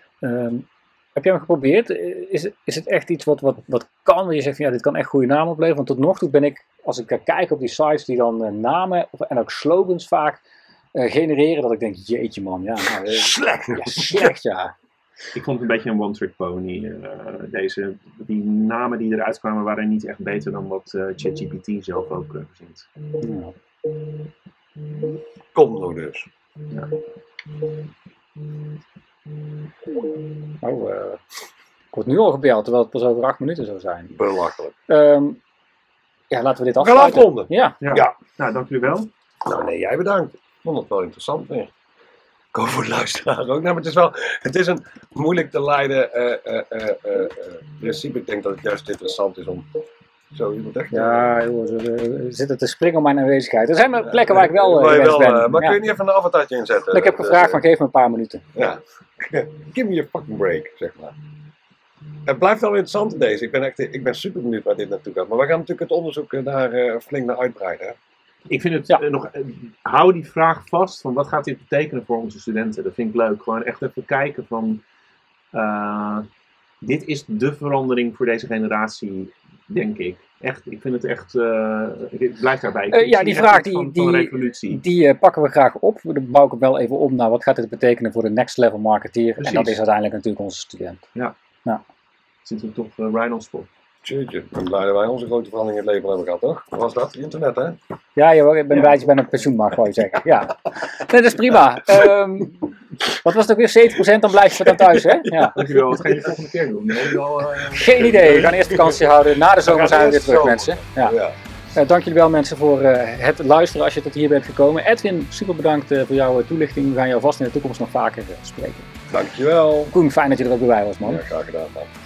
Ehm, heb jij hem geprobeerd? Is, het- is het echt iets wat, wat, wat kan? Je zegt van ja, dit kan echt goede namen opleveren. Want tot nog toe ben ik, als ik kijk op die sites die dan namen of, en ook slogans vaak genereren, dat ik denk, jeetje man, ja, nou, Slecht. ja slecht ja. Ik vond het een beetje een one-trick pony. eh, deze, die namen die eruit kwamen waren niet echt beter dan wat eh, ChatGPT zelf ook eh, verzint. Ja. Kom nog dus. Oh, eh, ik word nu al gebeld, terwijl het pas over acht minuten zou zijn. Belachelijk. Ehm, ja, laten we dit We gaan afsluiten. afronden. Ja, Ja. Ja. Nou, dank jullie wel. Nou nee, jij bedankt. Ik vond het wel interessant weer. Ik hoop voor de luisteraar ook. Nou, maar het is wel, het is een moeilijk te leiden eh, eh, eh, principe. Ik denk dat het juist interessant is om zo iemand echt... ja joh, ze ze zitten te springen om mijn aanwezigheid. Er zijn plekken waar ik wel Waar ben. maar kun je niet even een avatartje inzetten? Ik heb gevraagd van geef me een paar minuten. Ja. Give me a fucking break, zeg maar. Het blijft wel interessant deze. Ik ben, echt, ik ben super benieuwd waar dit naartoe gaat. Maar we gaan natuurlijk het onderzoek daar flink naar uitbreiden. Ik vind het Ja. eh, nog. eh, hou die vraag vast van wat gaat dit betekenen voor onze studenten? Dat vind ik leuk. Gewoon echt even kijken van. eh, dit is de verandering voor deze generatie, denk ik. Echt, ik vind het echt. ik blijf daarbij. Ik ja, die vraag die- van, die-. Die pakken we graag op. Dan bouw ik hem wel even op naar wat gaat dit betekenen voor de next level marketeer. En Precies. dat is uiteindelijk natuurlijk onze student. Zit er toch right on spot. Tjeetje, ik ben blij dat wij onze grote verandering in het leven hebben gehad, toch? Wat was dat? Internet, hè? Ja, je bent een Ja. beetje bij een pensioenmarkt, wou je zeggen. Ja. Nee, dat is prima. Ehm, wat was het ook weer? 70% dan blijf je dan thuis, hè? Ja. Dankjewel. Wat ga je de volgende keer doen? Je al, eh, Geen idee. We gaan eerst vakantie houden. Na de zomer zijn we weer terug, mensen. Ja. ja. Eh, dank jullie wel, mensen, voor eh, het luisteren als je tot hier bent gekomen. Edwin, super bedankt voor jouw toelichting. We gaan jou vast in de toekomst nog vaker spreken. Dankjewel. Koen, fijn dat je er ook bij was, man. Ja, graag gedaan, man.